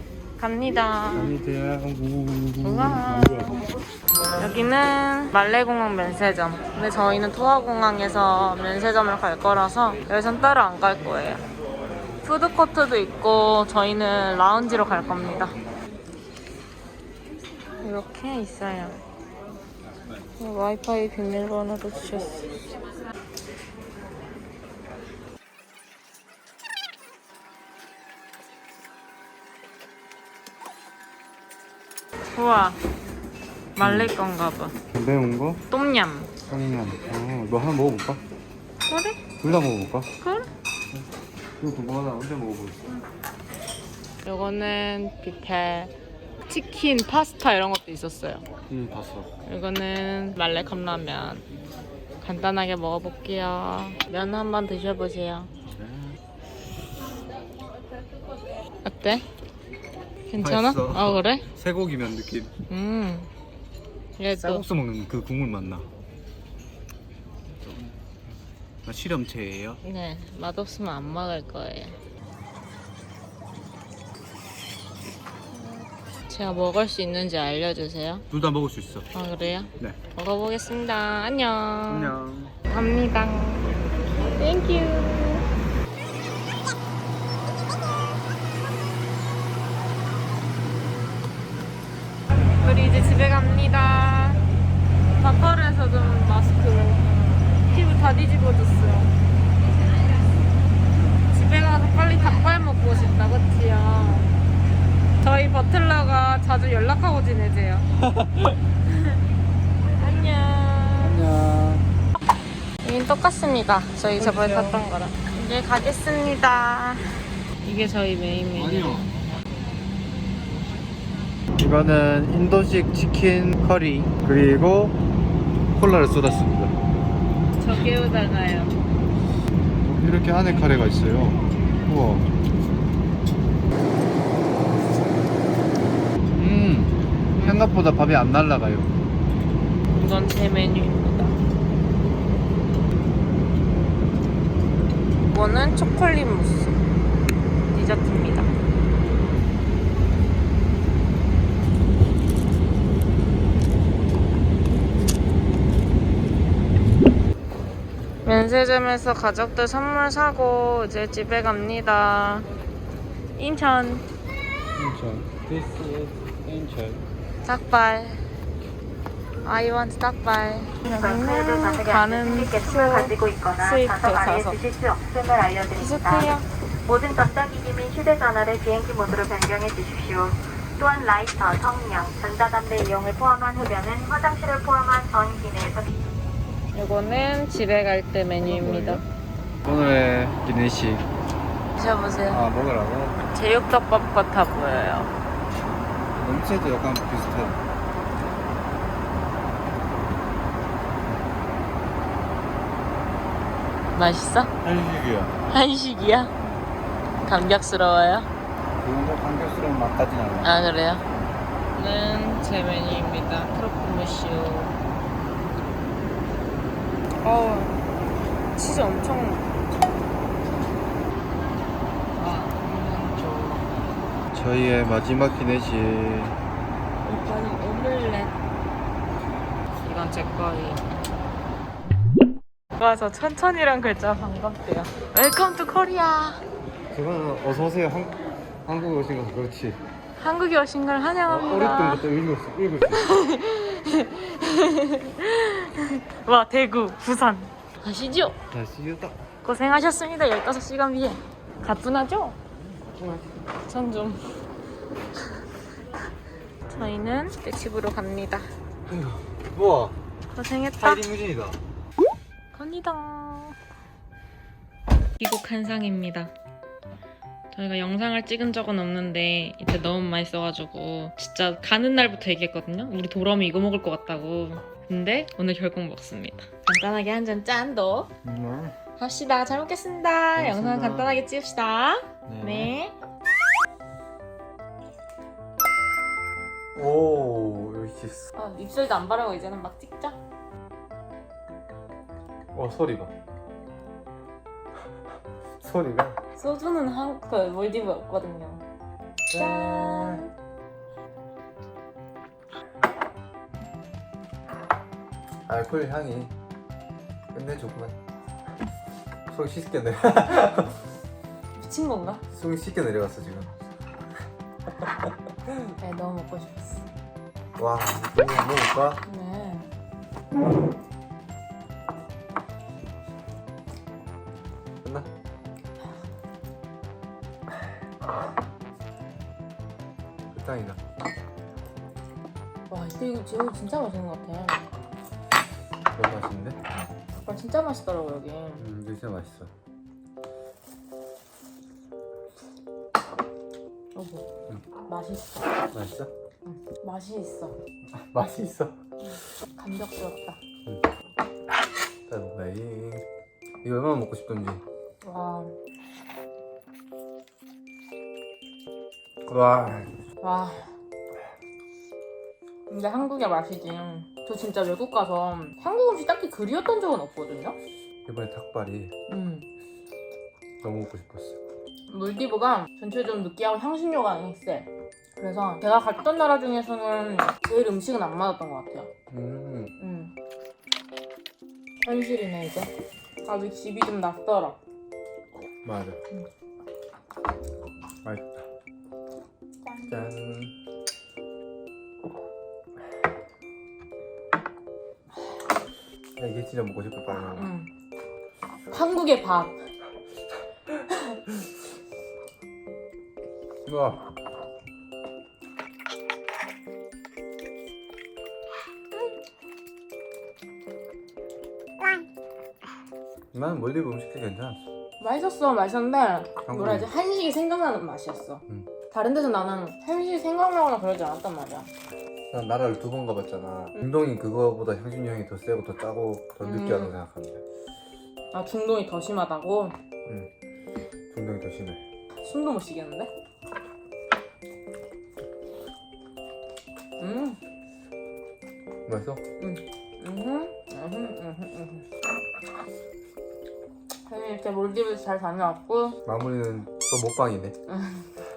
갑니다. 아니. 우와. 여기는 말레공항 면세점. 근데 저희는 토하공항에서 면세점을 갈 거라서 여기선 따로 안 갈 거예요. 푸드코트도 있고 저희는 라운지로 갈 겁니다. 이렇게 있어요. 와이파이 비밀번호도 주셨어요. 우와, 말레 건가 봐. 매운 거? 똠얌. 청양. 어, 너 하나 먹어볼까? 그래? 둘 다 먹어볼까? 그래? 이거 뭐 하나 언제 먹어보겠어? 요거는 뷔페 치킨, 파스타 이런 것도 있었어요. 응 봤어. 이거는 말레 컵라면. 간단하게 먹어볼게요. 면 한번 드셔보세요. 어때? 괜찮아? 맛있어. 아 그래? 쇠고기면 느낌. 음. 얘도 쌀국수 먹는 그 국물 맛나. 아, 실험체예요. 네 맛없으면 안 먹을 거예요. 제가 먹을 수 있는지 알려주세요. 둘 다 먹을 수 있어. 아 그래요? 네. 먹어보겠습니다. 안녕. 안녕. 갑니다. 땡큐. 우리 이제 집에 갑니다. 바카르에서 좀 마스크를 피부 다 뒤집어졌어요. 집에 가서 빨리 닭발 먹고 싶다, 그치요? 저희 버틀러가 자주 연락하고 지내세요. 안녕. 안녕. 여긴 똑같습니다. 저희 저번에 탔던 거랑. 이제 가겠습니다. 이게 저희 메인 메뉴. 아니요. 이거는 인도식 치킨 커리 그리고 콜라를 쏟았습니다. 저기오다가요. 이렇게 안에 카레가 있어요. 우와. 음, 생각보다 밥이 안 날라가요. 이건 제 메뉴입니다. 이거는 초콜릿 무스 디저트입니다. 면세점에서 가족들 선물 사고 이제 집에 갑니다. 인천 인천. This is 인천. 닭발. I want 닭발. 여기는 가는 가지고 있거나 스위트 좌석. 드실 수 없음을 알려드립니다. 비슷해요. 모든 전자기기 및 휴대전화를 비행기 모드로 변경해 주십시오. 또한 라이터, 성냥, 전자담배 이용을 포함한 흡연은 화장실을 포함한 전 기내에서 이거는 집에 갈 때 메뉴입니다. 오늘의 기내식. 드셔보세요. 아 먹으라고. 제육덮밥 같아 보여요. 냄새도 약간 비슷해. 맛있어? 한식이야. 한식이야? 감격스러워요? 그런 거 감격스러운 맛 같진 않아. 아 그래요? 는 제 메뉴입니다. 크로플무시오. 어 치즈 엄청. 아, 음, 저희의 마지막 기내식. 이거는 오믈렛. 이건 제 거예요. 와서 천천히란 글자 반갑대요. 웰컴 투 코리아. 그거는 어서 오세요. 한, 한국에 오신 거 그렇지. 한국에 오신 걸 환영합니다. 어렸던 것도 수. 있어. 와 대구, 부산. 가시죠. 자, 시유다. 고생하셨습니다. 15시간 비행. 가뿐하죠? 전 좀. 저희는 내 집으로 갑니다. 우와, 고생했다. 하이리 무진이다. 갑니다. 미국 한상입니다. 저희가 영상을 찍은 적은 없는데 이때 너무 맛있어가지고 진짜 가는 날부터 얘기했거든요. 우리 돌아오면 이거 먹을 것 같다고. 근데 오늘 결국 먹습니다. 간단하게 한 잔 짠도 음. 합시다. 잘 먹겠습니다. 고맙습니다. 영상 간단하게 찍읍시다. 네. 오, 역시. 아, 입술도 안 바르고 이제는 막 찍자. 어, 소리 봐. 소리가. 소주는 한국 그 몰디브 없거든요. 짠. 알코올 향이 끝내주구만. 속 씻겨 내려. 미친 건가? 속이 씻겨 내려갔어 지금. 네, 너무 먹고 싶었어. 와, 이거 한번 먹을까? 네. 끝나? 끝장이다. 와, 이때 이거 제육 진짜 맛있는 것 같아. 너무 맛있는데? 닭발 진짜 맛있더라고 여기. 음, 이거 진짜 맛있어. 여보, 맛있어. 맛있어? 맛이 있어. 맛이 있어. 감격스럽다. 따라이. 이거 얼마나 먹고 싶던지. 와, 와. 와. 근데 한국의 맛이지. 저 진짜 외국 가서 한국 음식 딱히 그리웠던 적은 없거든요. 이번에 닭발이 음. 너무 먹고 싶었어. 몰디브가 전체적으로 느끼하고 향신료가 세. 그래서 제가 갔던 나라 중에서는 제일 음식은 안 맞았던 것 같아요. 음. 음. 현실이네 이제. 아직 집이 좀 낯설어. 맞아. 음. 맛있다. 짠. 야, 이게 진짜 먹고 싶을 거야. 음. 한국의 밥. 우와. 난 몰디브 음식도 괜찮았어. 맛있었어, 맛있었는데. 뭐라 해야지 한식이 생각나는 맛이었어. 음. 다른 데서 나는 한식이 생각나거나 그러지 않았단 말이야. 난 나라를 두 번 가봤잖아. 운동이 그거보다 향신료 향이 더 세고 더 짜고 더 음. 느끼하다고 생각하는데. 아 중동이 더 심하다고? 운동이 더 심해. 숨도 못 쉬겠는데? 음, 맛있어? 음, 음, 음, 음, 음. 저희 이렇게 몰디브 잘 다녀왔고 마무리는 또 먹방이네.